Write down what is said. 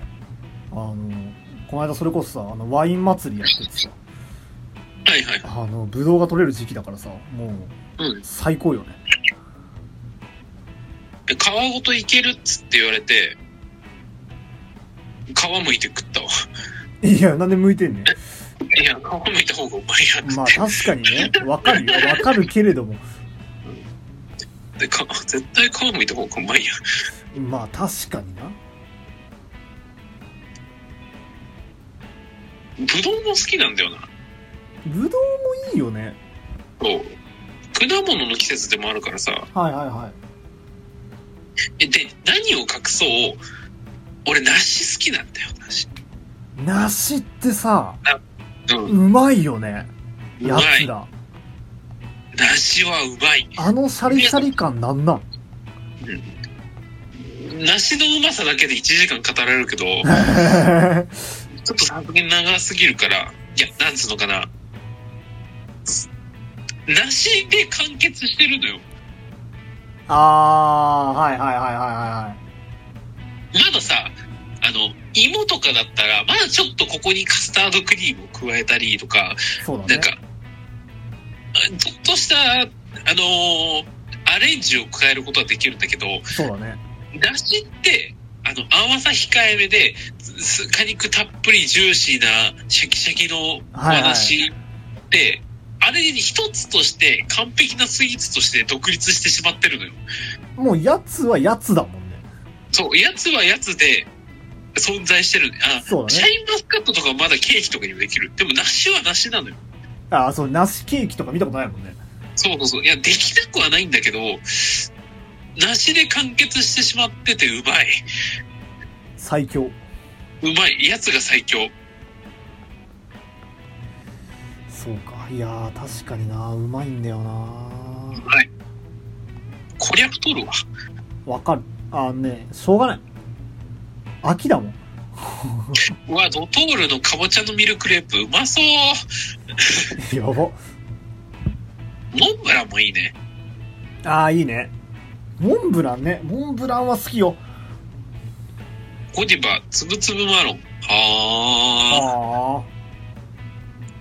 あの、この間それこそさ、あの、ワイン祭りやっててさ、はいはい。あの、ブドウが取れる時期だからさ、もう、うん。最高よね。で皮ごといけるっつって言われて、皮むいて食ったわ。いや、なんで向いてんねん。 いや、皮むいた方がうまいやん。まあ確かにね、わかるよ。わかるけれども。でか絶対皮むいた方がうまいやん。まあ確かにな。ぶどうも好きなんだよな。ぶどうもいいよね。そう。果物の季節でもあるからさ。はいはいはい。え、で、何を隠そう。俺、梨好きなんだよ、梨。梨ってさ、う。うんまいよね。うやまつい。ら。梨はうまい。あのシャリシャリ感なんなん梨のうまさだけで1時間語られるけど、ちょっとさすがに長すぎるから、いや、なんつうのかな。梨で完結してるのよ。 あー、はいはいはいはいはいはい。まださ、あの、芋とかだったら、まだちょっとここにカスタードクリームを加えたりとか、そうだね。なんか、あちょっとした、あのーアレンジを加えることはできるんだけど、そうだね。だしって、あの、甘さ控えめで、す果肉たっぷりジューシーなシャキシャキのおはいはい話で、あれに一つとして完璧なスイーツとして独立してしまってるのよ。もうやつはやつだもんね。そう、やつはやつで存在してる。あ、そうだシャね。インマスカットとかまだケーキとかにもできる。でも梨は梨なのよ。あー、そう、梨ケーキとか見たことないもんね。そうそうそう。いや、できなくはないんだけど、梨で完結してしまっててうまい。最強。うまい。やつが最強。そうか。いやー、確かにな。うまいんだよな。はい。こりゃ太るわ。わかる。あのね、しょうがない。秋だもん。うわ、ドトールのかぼちゃのミルクレープ、うまそう。やば。モンブランもいいね。ああ、いいね。モンブランね。モンブランは好きよ。ゴディバ、つぶつぶマロン。あは